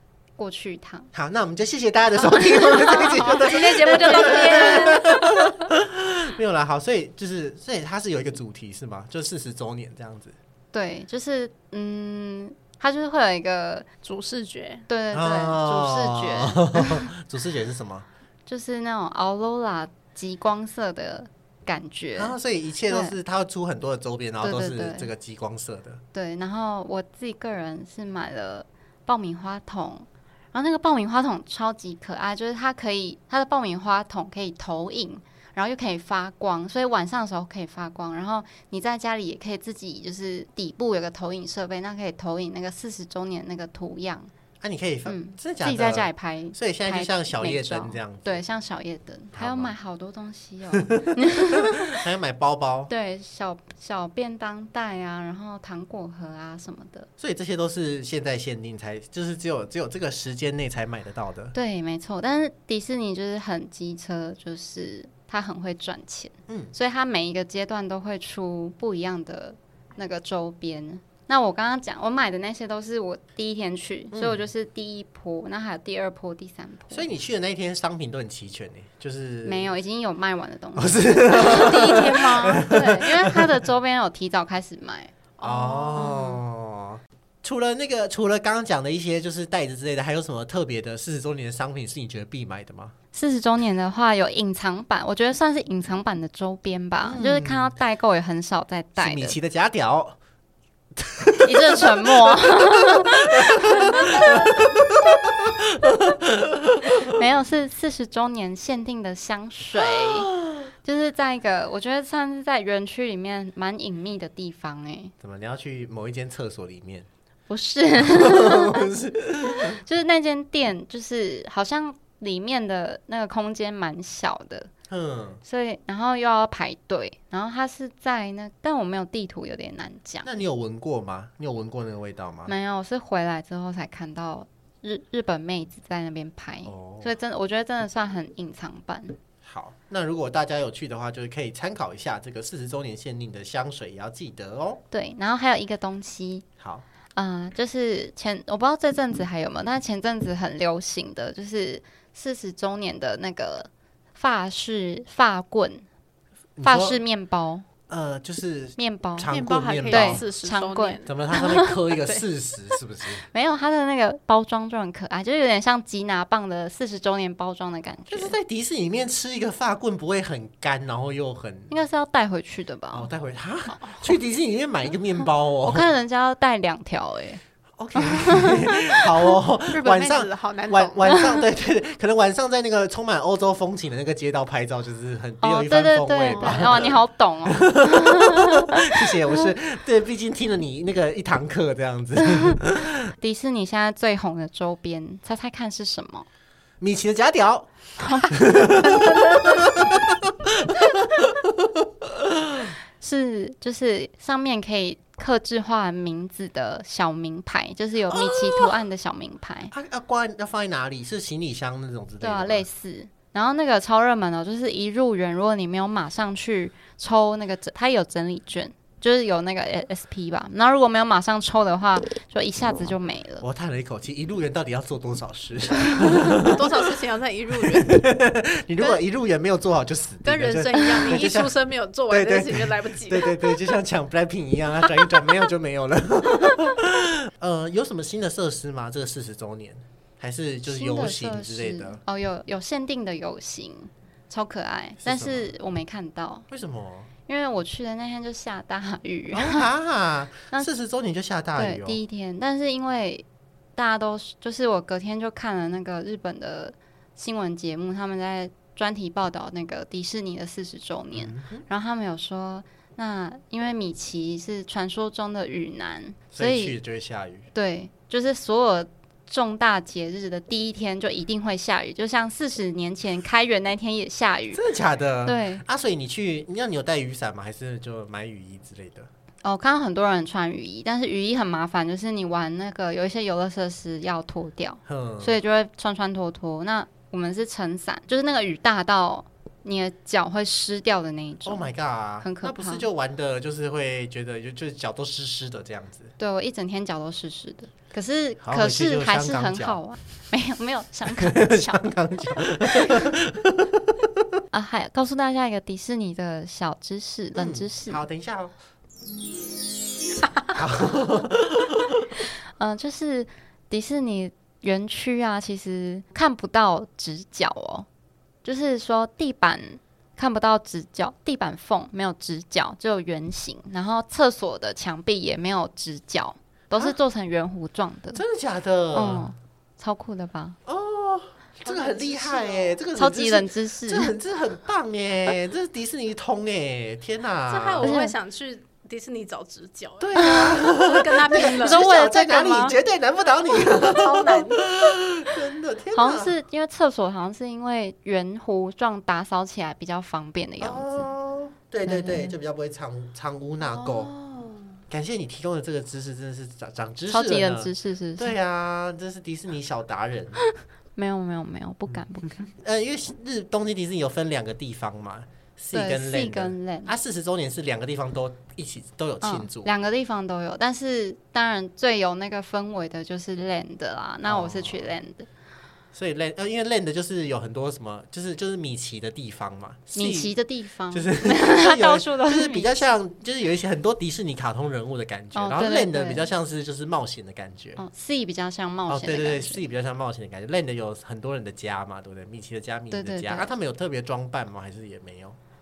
过去一趟。好，那我们就谢谢大家的收听，我们这一集 就到今天节目就到这边。没有了。好，所以就是，所以它是有一个主题是吗？就四十周年这样子。对，就是嗯，它就是会有一个，主视觉，对对对，主视觉，主视觉，哦 主视觉是什么？就是那种 aurora 极光色的感觉。然后，啊所以一切都是它会出很多的周边，然后都对对是对这个激光色的。对，然后我自己个人是买了爆米花筒。然后那个爆米花筒超级可爱，就是它可以它的爆米花筒可以投影，然后又可以发光，所以晚上的时候可以发光。然后你在家里也可以自己就是底部有个投影设备，那可以投影那个四十周年那个图样，啊，你可以放，嗯真的假自的？己在家里拍所以现在就像小夜拍灯美这样子，对，像小夜灯，好还要吗买好多东 西哦。还要买包包，对，小小便当袋啊，然后糖果盒啊什么的。所以这些都是现在限定才，就是只有只有这个时间内才买得到的。对，没错。但是迪士尼就是很机车，就是它很会赚钱，嗯，所以它每一个阶段都会出不一样的那个周边。那我刚刚讲，我买的那些都是我第一天去，所以我就是第一波，那还有第二波、第三波，嗯所以你去的那一天商品都很齐全呢，就是没有已经有卖完的东西。 不哦是第一天吗？对，因为它的周边有提早开始卖。哦。嗯除了那个，除了刚刚讲的一些就是袋子之类的，还有什么特别的四十周年的商品是你觉得必买的吗？四十周年的话，有隐藏版，我觉得算是隐藏版的周边吧，就是看到代购也很少在嗯是带米的。奇的假屌，一阵沉默。没有，是四十周年限定的香水，就是在一个我觉得算是在园区里面蛮隐秘的地方哎、怎么你要去某一间厕所里面？不是，就是那间店，就是好像里面的那个空间蛮小的，嗯，所以然后又要排队，然后它是在那，但我没有地图，有点难讲。那你有闻过吗？你有闻过那个味道吗？没有，是回来之后才看到日日本妹子在那边拍，哦所以真的我觉得真的算很隐藏版。好，那如果大家有去的话，就是可以参考一下这个四十周年限定的香水，也要记得哦。对，然后还有一个东西，好，嗯、就是前我不知道这阵子还有没有，但前阵子很流行的就是四十周年的那个发式发棍、你发说式面包、呃，就是面包，长面包棍还面可以包对，四十长周棍年，怎么了它上面刻一个对四十，是不是？没有它的那个包装就很可爱，就是有点像吉拿棒的四十周年包装的感觉就，是在迪士尼里面吃一个发棍，不会很干，然后又很应该是要带回去的吧？哦，带回哈，去迪士尼里面买一个面包我哦。看人家要带两条哎。 OK，好哦日。本晚妹上子好难晚懂。晚上对对对，可能晚上在那个充满欧洲风情的那个街道拍照，就是很别有哦，一对番对风对味，吧。哦，你好懂哦。谢谢，我是对，毕竟听了你那个一堂课这样子。迪士尼现在最红的周边，猜猜看是什么？米奇的假屌。是就是上面可以刻制化名字的小名牌，就是有米奇图案的小名牌，啊啊，挂要放在哪里？是行李箱那哦种之类的对吗？啊，类似。然后那个超热门的，就是一入园，如果你没有马上去抽那个整，它有整理券，就是有那个 SP 吧。然后如果没有马上抽的话，就一下子就没了。我叹了一口气，一路人到底要做多少 事？多少事情要在一入园， 你如果一路人没有做好，就死定了跟人生一样，你一出生没有做对完这对件事情就来不及对了。对对，就像抢 Blackpink 一样啊， 转一转没有就没有了。 呃，有什么新的设施吗？这个四十周年还是就是新的游设行之类施的？哦，有有限定的游行，超可爱，是但什么是我没看到，为什么？因为我去的那天就下大雨。 啊哈！那四十周年就下大雨对，哦。第一天，但是因为大家都是就是我隔天就看了那个日本的新闻节目，他们在专题报道那个迪士尼的四十周年，嗯然后他们有说，那因为米奇是传说中的雨男，所所以以去就会下雨。对，就是所有重大节日的第一天就一定会下雨，就像四十年前开园那天也下雨。真的假的？对，啊，所以你去，那你有带雨伞吗？还是就买雨衣之类的？哦，看到很多人穿雨衣，但是雨衣很麻烦，就是你玩那个有一些游乐设施要脱掉，哼，所以就会穿穿脱脱。那我们是撑伞，就是那个雨大到你的脚会湿掉的那一 Oh 种。 my god！很可怕那不是就玩的，就是会觉得就就是脚都湿湿的这样子。对我一整天脚都湿湿的，可是好可回去是就还香是港很脚好玩。没有没有香 港脚，刚刚讲，啊，还告诉大家一个迪士尼的小知识、冷知识。好，等一下哦。嗯、就是迪士尼园区啊，其实看不到直角哦，就是说地板看不到直角，地板缝没有直角，只有圆形，然后厕所的墙壁也没有直角，都啊是做成圆弧状的。真的假的？嗯，超酷的吧？这个很厉害哎，这个超级冷冷知知识识，这。很这很棒哎，这是迪士尼通哎，天哪！这害我而且会想去迪士尼找直角，对啊， 我会跟他拼 了你。说为了在这个哪里吗绝对难不倒你，超难， 真的天哪！好像是因为厕所，好像是因为圆弧状打扫起来比较方便的样子。哦，对对对，嗯哦就比较不会藏藏污纳垢。感谢你提供的这个知识，真的是长长知识超级了冷呢知识是不是？对啊，这是迪士尼小达人。没有没有没有，不敢不敢。呃，因为日东京迪士尼有分两个地方嘛，C 对跟 C Land 的。跟 Land，啊，四十周年是两个地方都一起都有庆嗯祝。两个地方都有，但是当然最有那个氛围的就是 Land 啦。那我是去哦 Land，所以 land 呃，因为 land 就是有很多什么，就是就是米奇的地方嘛，米 sea- 奇的地方，就是 它有 到处 都就是米比较像，就是有一些很多迪士尼卡通人物的感觉，哦然后对对 land 对比较像是就是冒险的感觉。哦，C 比较像冒哦，险对的对感对，觉。自己比较像冒险的感觉。land 有很多人的家嘛，对不对？米奇的家，米妮的家。对对对啊，他们有特别装扮吗？还是也没有？